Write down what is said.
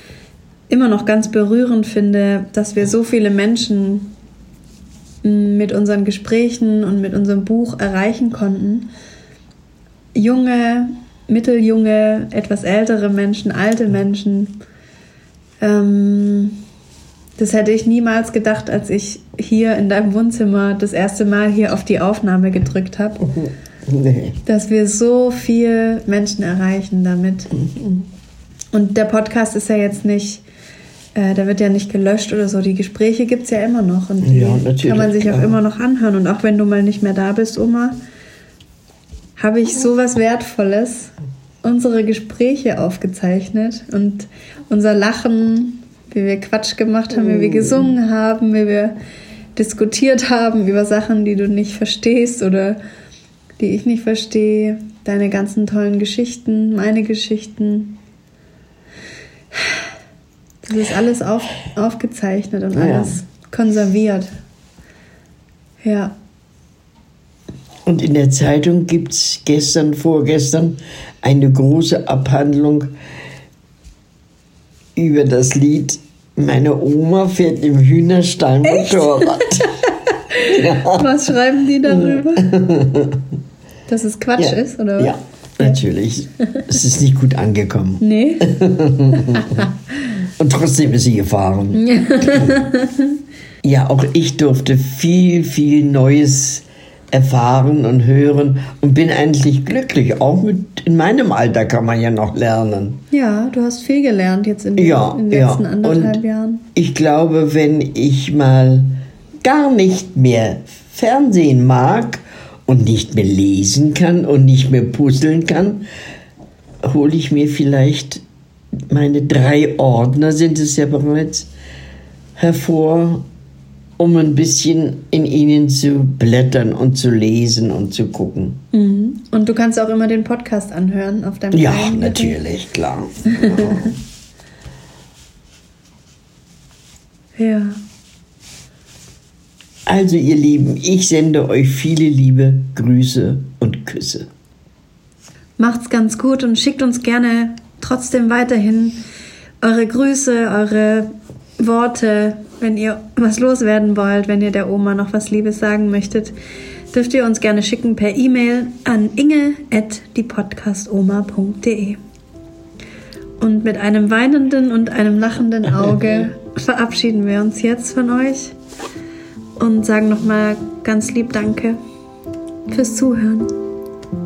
immer noch ganz berührend finde, dass wir so viele Menschen mm, m, mit unseren Gesprächen und mit unserem Buch erreichen konnten. junge, mitteljunge, etwas ältere Menschen, alte Menschen. Ähm, das hätte ich niemals gedacht, als ich hier in deinem Wohnzimmer das erste Mal hier auf die Aufnahme gedrückt habe, Nee. dass wir so viel Menschen erreichen damit. Und der Podcast ist ja jetzt nicht, äh, der wird ja nicht gelöscht oder so. Die Gespräche gibt es ja immer noch und die Ja, natürlich, kann man sich auch klar. immer noch anhören. Und auch wenn du mal nicht mehr da bist, Oma, habe ich sowas Wertvolles, unsere Gespräche aufgezeichnet und unser Lachen, wie wir Quatsch gemacht haben, wie wir gesungen haben, wie wir diskutiert haben über Sachen, die du nicht verstehst oder die ich nicht verstehe, deine ganzen tollen Geschichten, meine Geschichten. Das ist alles auf, aufgezeichnet und Ja. alles konserviert. Ja. Und in der Zeitung gibt es gestern, vorgestern eine große Abhandlung über das Lied Meine Oma fährt im Hühnerstall Motorrad. Was schreiben die darüber? Dass es Quatsch ja. ist, oder? was? ja, natürlich. Es ist nicht gut angekommen. Nee. Und trotzdem ist sie gefahren. ja, auch ich durfte viel, viel Neues erfahren und hören und bin eigentlich glücklich. Auch mit, in meinem Alter kann man ja noch lernen. Ja, du hast viel gelernt jetzt in, den- Ja, in den ja. letzten anderthalb und Jahren. Ich glaube, wenn ich mal gar nicht mehr Fernsehen mag und nicht mehr lesen kann und nicht mehr puzzeln kann, hole ich mir vielleicht meine drei Ordner, sind es ja bereits, hervor, um ein bisschen in ihnen zu blättern und zu lesen und zu gucken. Mhm. Und du kannst auch immer den Podcast anhören auf deinem Ja, kleinen Gerät. natürlich, klar. Ja. Also ihr Lieben, ich sende euch viele liebe Grüße und Küsse. Macht's ganz gut und schickt uns gerne trotzdem weiterhin eure Grüße, eure Worte, wenn ihr was loswerden wollt, wenn ihr der Oma noch was Liebes sagen möchtet, dürft ihr uns gerne schicken per E-Mail an inge@diepodcastoma.de. Und mit einem weinenden und einem lachenden Auge verabschieden wir uns jetzt von euch und sagen nochmal ganz lieb Danke fürs Zuhören.